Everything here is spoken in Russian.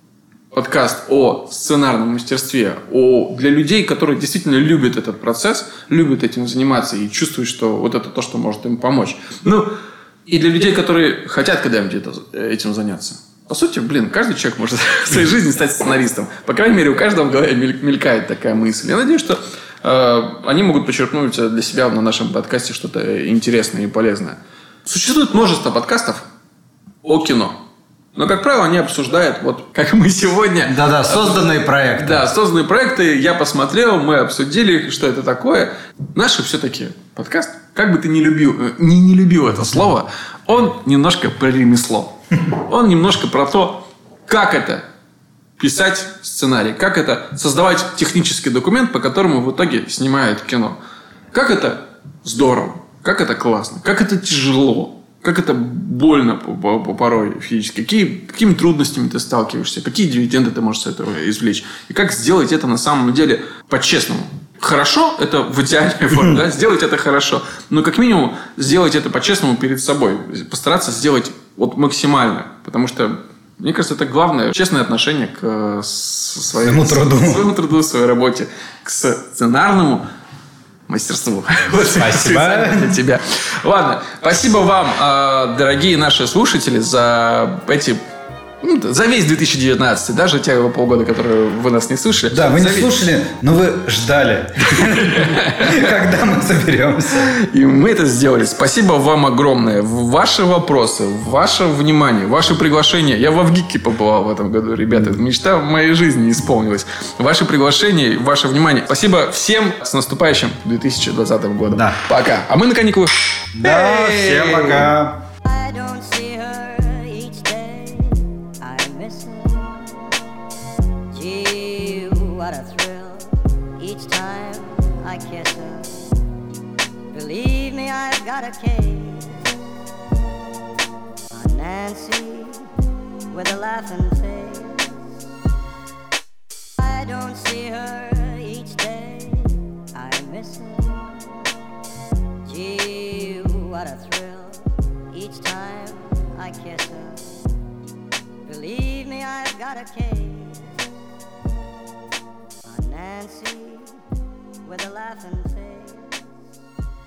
подкаст о сценарном мастерстве, о, для людей, которые действительно любят этот процесс, любят этим заниматься и чувствуют, что вот это то, что может им помочь. Ну, и для людей, которые хотят когда-нибудь это- этим заняться. По сути, блин, каждый человек может в своей жизни стать сценаристом. По крайней мере, у каждого в голове мель- мелькает такая мысль. Я надеюсь, что э, они могут почерпнуть для себя на нашем подкасте что-то интересное и полезное. Существует множество подкастов о кино. Но, как правило, они обсуждают, вот как мы сегодня, Да-да, созданные проекты. да, созданные проекты, я посмотрел, мы обсудили, что это такое. Наши все-таки подкаст, как бы ты не любил, э, не, не любил это слово, он немножко про ремесло. Он немножко про то, как это писать сценарий, как это создавать технический документ, по которому в итоге снимают кино. Как это здорово, как это классно, как это тяжело, как это больно по- по- по- порой физически, какие, какими трудностями ты сталкиваешься, какие дивиденды ты можешь с этого извлечь, и как сделать это на самом деле по-честному. Хорошо, это в идеальной форме, да, сделать это хорошо, но как минимум сделать это по-честному перед собой, постараться сделать вот максимально, потому что мне кажется, это главное честное отношение к э, своему, Своему труду. своему труду, своей работе, к сценарному мастерству. Спасибо. для тебя. Ладно, спасибо вам, э, дорогие наши слушатели, за эти ну, за весь 2019, даже те полгода, которые вы нас не слышали. Да, вы не весь- слушали, но вы ждали, когда мы соберемся. И мы это сделали. Спасибо вам огромное. Ваши вопросы, ваше внимание, ваше приглашение. Я во ВГИКе побывал в этом году, ребята. Мечта в моей жизни исполнилась. Ваше приглашение, ваше внимание. Спасибо всем. С наступающим 2020 годом. Да. Пока. А мы на каникулах. Да, всем пока. I've got a case on Nancy with a laughing face. I don't see her each day. I miss her. Gee, what a thrill each time I kiss her. Believe me, I've got a case on Nancy with a laughing face.